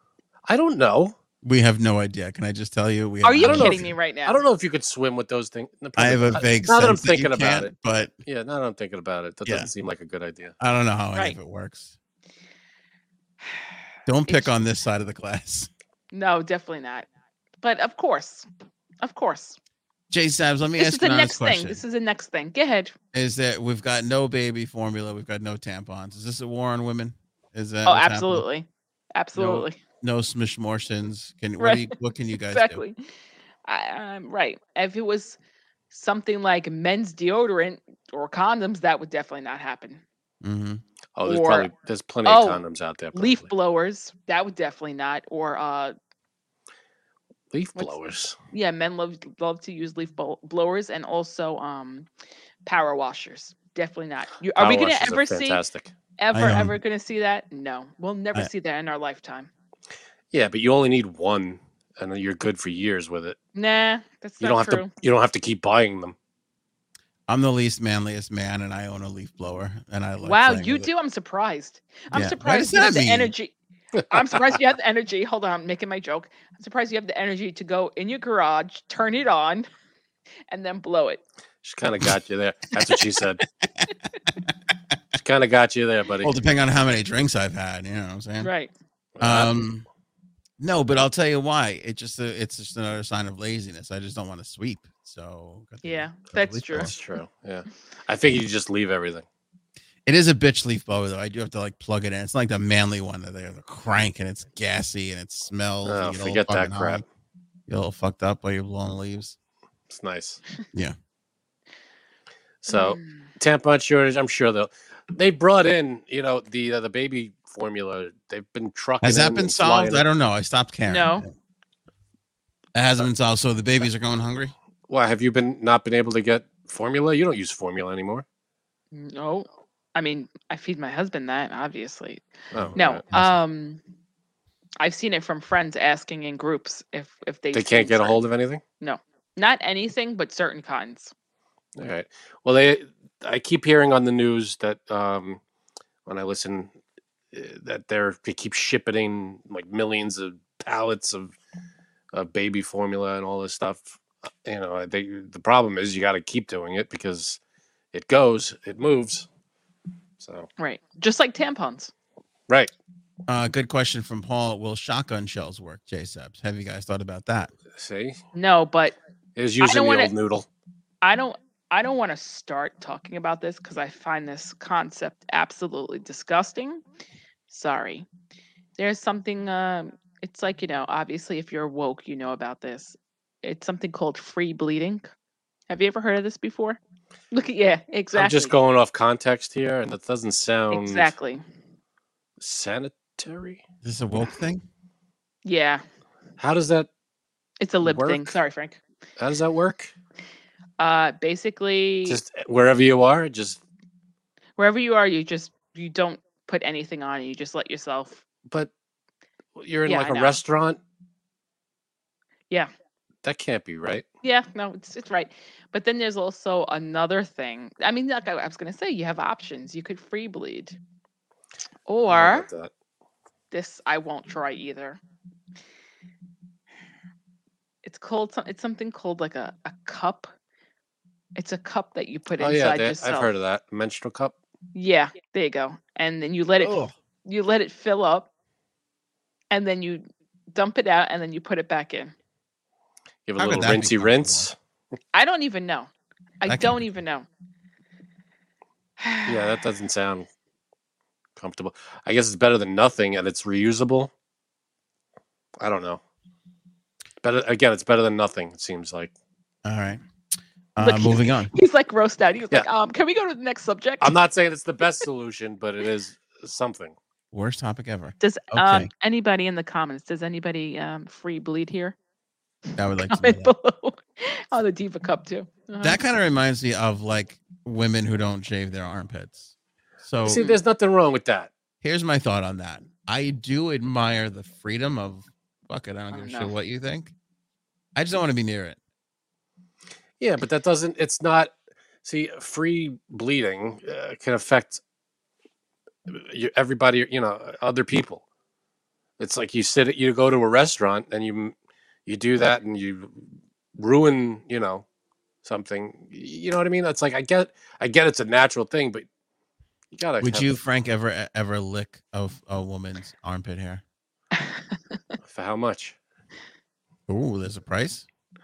I don't know. We have no idea. Can I just tell you? We have Are you no don't know kidding idea. me Uh, right now? I don't know if you could swim with those things. No, I have a probably- vague now sense that I'm you thinking about can't, it. but Yeah, now that I'm thinking about it, that Yeah. doesn't seem like a good idea. I don't know how any Right. of it works. Don't pick It's- on this side of the class. No, definitely not. But of course, of course. Jay Sabs, let me ask this is you the an honest next thing. question. This is the next thing. Go ahead. is that we've got no baby formula, we've got no tampons. Is this a war on women? Is that oh, what's happening? absolutely, absolutely, no smishmortions? Can what, Right. do you, what can you guys do? exactly. I, um, right. If it was something like men's deodorant or condoms, that would definitely not happen. hmm Oh, there's Or- probably there's plenty of oh, condoms out there. Leaf probably. blowers, that would definitely not. Or uh, leaf what's- blowers. yeah, men love love to use leaf blow- blowers and also um, power washers. Definitely not. You, are we Power going to washers ever see fantastic? ever um, ever going to see that? No, we'll never I- see that in our lifetime. Yeah, but you only need one, and then you're good for years with it. Nah, that's You not don't have true. to. You don't have to keep buying them. I'm the least manliest man, and I own a leaf blower, and I like. wow, playing you with it. do. I'm surprised. I'm Yeah. What does surprised you have that the mean? energy. I'm surprised you have the energy. Hold on, I'm making my joke. I'm surprised you have the energy to go in your garage, turn it on, and then blow it. She kind of got you there. That's what she said. she kind of got you there, buddy. Well, depending on how many drinks I've had, you know what I'm saying. Right. Uh, Um, no, but I'll tell you why. It just a, it's just another sign of laziness. I just don't want to sweep. So got the- Yeah, got the that's leaf true. blower. that's true. Yeah, I think you just leave everything. It is a bitch leaf blower though. I do have to like plug it in. It's like the manly one that they have the crank and it's gassy and it smells. and Oh, you get all forget that fucking high. crap. You're all fucked up while you're blowing leaves. It's nice. Yeah. So Mm. tampon shortage. I'm sure they'll. They brought in, you know, the uh, the baby formula. They've been trucking. Has that in been and flying solved? it. I don't know. I stopped caring. No. It Uh, hasn't been solved. So the babies are going hungry. Why have you been not been able to get formula? You don't use formula anymore. no, I mean, I feed my husband that obviously. Oh, No. alright. Um, I've seen it from friends asking in groups if if they they can't get a hold of anything. Not anything, but certain kinds. All right. Well, they. I keep hearing on the news that um, when I listen, uh, that they're they keep shipping in, like millions of pallets of, of baby formula and all this stuff. Uh, You know, they, the problem is you got to keep doing it because it goes, it moves. So Right. Just like Mm. tampons. right, Uh, good question from Paul. Will shotgun shells work, J Sebs? Have you guys thought about that? see, No, but is using the wanna- old noodle. Mm. I don't I don't want to start talking about this because I find this concept absolutely disgusting. Sorry. There's something um it's like, you know, obviously if you're woke, you know about this. It's something called free bleeding. Have you ever heard of this before? Look at yeah, exactly. I'm just going off context here, and that doesn't sound Exactly. sanitary. Is this a woke thing? Yeah. How does that? It's a lip thing. Work. Sorry, Frank. How does that work? Uh basically Just wherever you are, just wherever you are, you just you don't put anything on, you just let yourself but you're in Yeah, like I a know. restaurant. Yeah. That can't be right. Yeah, no, it's it's right. But then there's also another thing. I mean, like I I was gonna say, you have options. You could free bleed, I don't know or about that. this I won't try either. It's called. some- It's something called like a a cup. It's a cup that you put Oh yeah, inside they, yourself. I've heard of that menstrual cup. Yeah, there you go. And then you let it Oh, you let it fill up, and then you dump it out, and then you put it back in. You have a How could little that be rinsey comfortable? rinse. I don't even know. I That can't don't be even know. Yeah, that doesn't sound comfortable. I guess it's better than nothing, and it's reusable. I don't know. Better again, it's better than nothing. It seems like all right. Uh, Look, he's- moving on. He's like roast out. He was Yeah. like, um, can we go to the next subject? I'm not saying it's the best solution, but it is something. Worst topic ever. Does Okay. um anybody in the comments? Does anybody um free bleed here? I would like to. Comment know that. below on the diva cup too. Uh-huh. That kind of reminds me of like women who don't shave their armpits. So See, there's nothing wrong with that. here's my thought on that. I do admire the freedom of fuck it. I don't Oh, give a no. shit what you think. I just don't want to be near it. Yeah, but that doesn't. It's not. See, free bleeding uh, can affect you- everybody. You know, uh, other people. It's like you sit. You go to a restaurant and you you do that and you ruin. You know, something. You know what I mean? It's like I get. I get it's a natural thing, but you gotta. Would have you, Frank, ever e-, ever lick of a woman's armpit hair? it For how much? Ooh, there's a price.